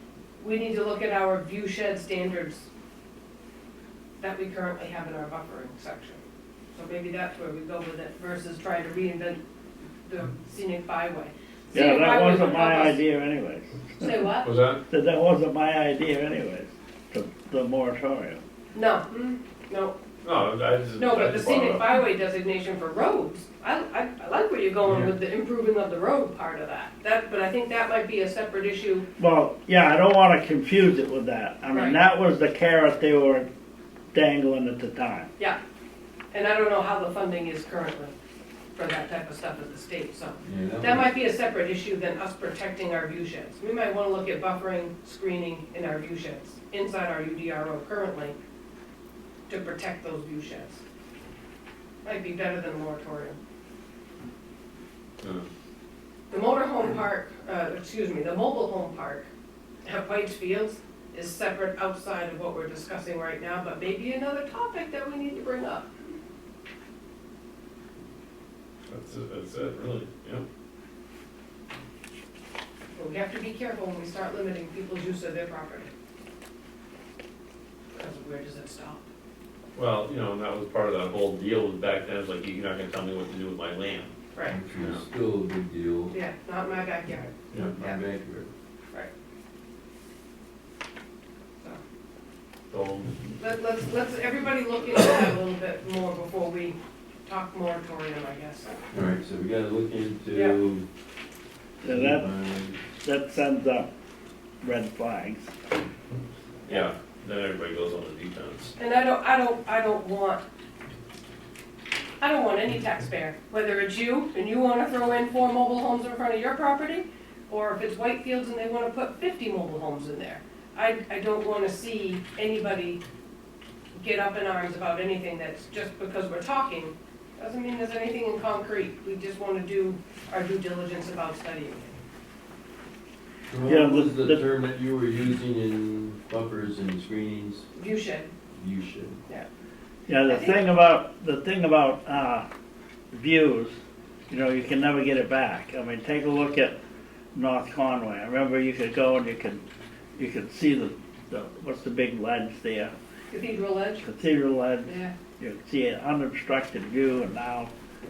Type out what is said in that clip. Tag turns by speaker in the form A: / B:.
A: We need to look at our view shed standards that we currently have in our buffering section. So maybe that's where we go with it versus trying to reinvent the scenic byway.
B: yeah,
A: Scenic
B: that
A: byway
B: wasn't
A: would
B: my
A: help us-
B: idea anyways.
A: Say what?
C: Was that?
B: That that wasn't my idea anyways, the, the moratorium.
A: No,
B: Hmm?
A: mm, no,
C: No, I just.
A: no,
C: I
A: but the
C: just brought it
A: scenic
C: up.
A: byway designation for roads, I, I, I like where you're going
D: Yeah.
A: with the improving of the road part of that. That, but I think that might be a separate issue
B: Well, yeah, I don't wanna confuse it with that. I
A: Right.
B: mean, that was the carrot they were dangling at the time.
A: And I don't know how the funding is currently for that type of stuff at the state, so.
D: Yeah,
A: That
D: one-
A: might be a separate issue than us protecting our view sheds. We might wanna look at buffering, screening in our view sheds, inside our UDRO currently, to protect those view sheds. Might be better than a moratorium.
C: Yeah.
A: The motorhome park, uh, excuse me, the mobile home park at White's Fields is separate outside of what we're discussing right now, but maybe another topic that we need to bring up.
C: That's it, that's it, really, yeah.
A: But we have to be careful when we start limiting people's use of their property. Because where does it stop?
C: Well, you know, and that was part of that whole deal with back then, it's like, you're not gonna tell me what to do with my land.
A: Right,
D: Which is still a big deal.
A: yeah, not in my backyard,
C: Yeah.
D: Not
A: Yeah.
D: accurate.
A: so.
C: So,
A: Let, let's, let's, everybody look into that a little bit more before we talk moratorium, I guess.
D: All right, so we gotta look into.
A: Yeah.
B: So that,
D: Um,
B: that sends up red flags.
C: yeah, then everybody goes on the defense.
A: And I don't, I don't, I don't want, I don't want any taxpayer, whether it's you and you wanna throw in four mobile homes in front of your property, or if it's Whitefields and they wanna put fifty mobile homes in there. I, I don't wanna see anybody get up in arms about anything that's just because we're talking, doesn't mean there's anything in concrete. We just wanna do our due diligence about studying it.
D: so
B: Yeah,
D: What was
B: the-
D: the
B: the-
D: term that you were using in buffers and screenings?
A: View shed,
D: You should.
B: Yeah, the thing about, the thing about, uh, views, you know, you can never get it back. I mean, take a look at North Conway. I remember you could go and you could, you could see the, the, what's the big ledge there?
A: cathedral edge,
B: Cathedral ledge.
A: yeah,
B: You can see an unobstructed view and now,